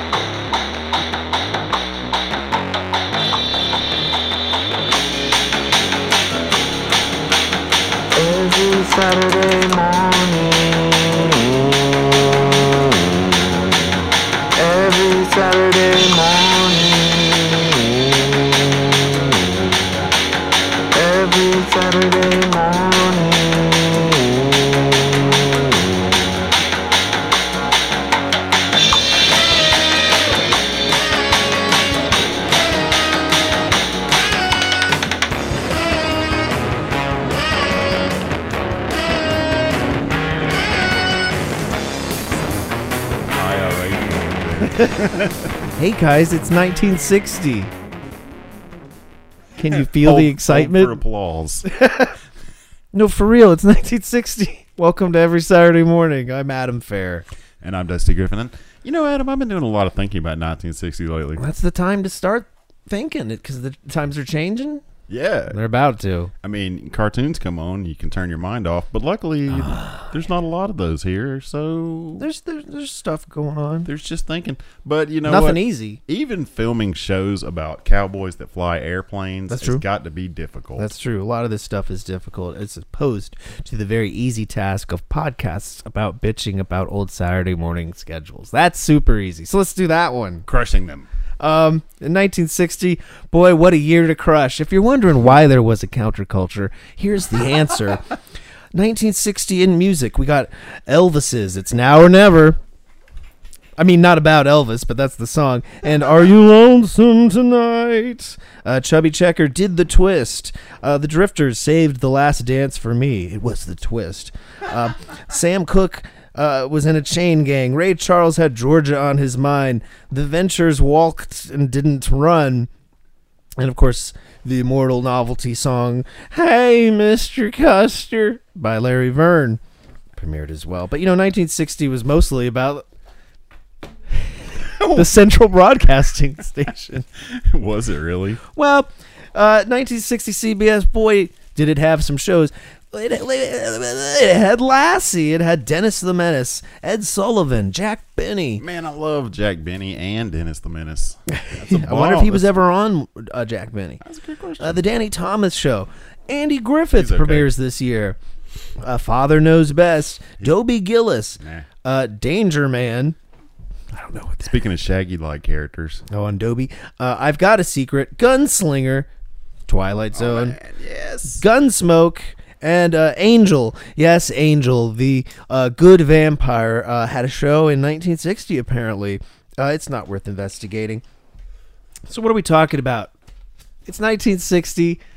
Every Saturday morning. Every Saturday morning. Every Saturday morning. Hey guys, it's 1960. Can you feel the for excitement? applause. No, for real, it's 1960. Welcome to every Saturday morning. I'm Adam Fair. and I'm Dusty Griffin. And you know, Adam, I've been doing a lot of thinking about 1960 lately. That's the time to start thinking, because the times are changing. Yeah. They're about to. I mean, cartoons come on, you can turn your mind off, but luckily there's not a lot of those here, so There's there's, there's stuff going on. there's just thinking. But you know Nothing e-, what? easy. Even filming shows about cowboys that fly airplanes That's has true. got to be difficult. That's true. A lot of this stuff is difficult as opposed to the very easy task of podcasts about bitching about old Saturday morning schedules. That's super easy. So let's do that one. crushing them. Um, in 1960, boy, what a year to crush. If you're wondering why there was a counterculture, here's the answer. 1960 in music, we got Elvis's It's Now or Never. I mean, not about Elvis, but that's the song. And Are You Lonesome Tonight? Uh, Chubby Checker did the twist. Uh, the Drifters saved The Last Dance for me. It was the twist. Uh, Sam Cooke uh, was in a chain gang. Ray Charles had Georgia on his mind. The Ventures walked and didn't run. And of course, the immortal novelty song, Hey, Mr. Custer, by Larry Verne, premiered as well. But you know, 1960 was mostly about the Central Broadcasting Station. Was it really? Well, uh, 1960 CBS, boy, did it have some shows. It, it- it had Lassie, it had Dennis the Menace, Ed Sullivan, Jack Benny. Man, I love Jack Benny and Dennis the Menace. That's a I wonder if he bomb. was ever on uh, Jack Benny. That's a good question. Uh, the Danny Thomas Show. Andy Griffith He's okay. premieres this year. Uh, Father Knows Best. Dobie Gillis. Nah. Uh, Danger Man. I don't know what that. Speaking of Shaggy-like characters, Oh, on Dobie. Uh, I've Got a Secret. Gunslinger. Oh, Twilight Zone. yes, Gunsmoke. And uh, Angel, yes, Angel, the uh, good vampire, uh, had a show in 1960. Apparently, uh, it's not worth investigating. So, what are we talking about? It's 1960.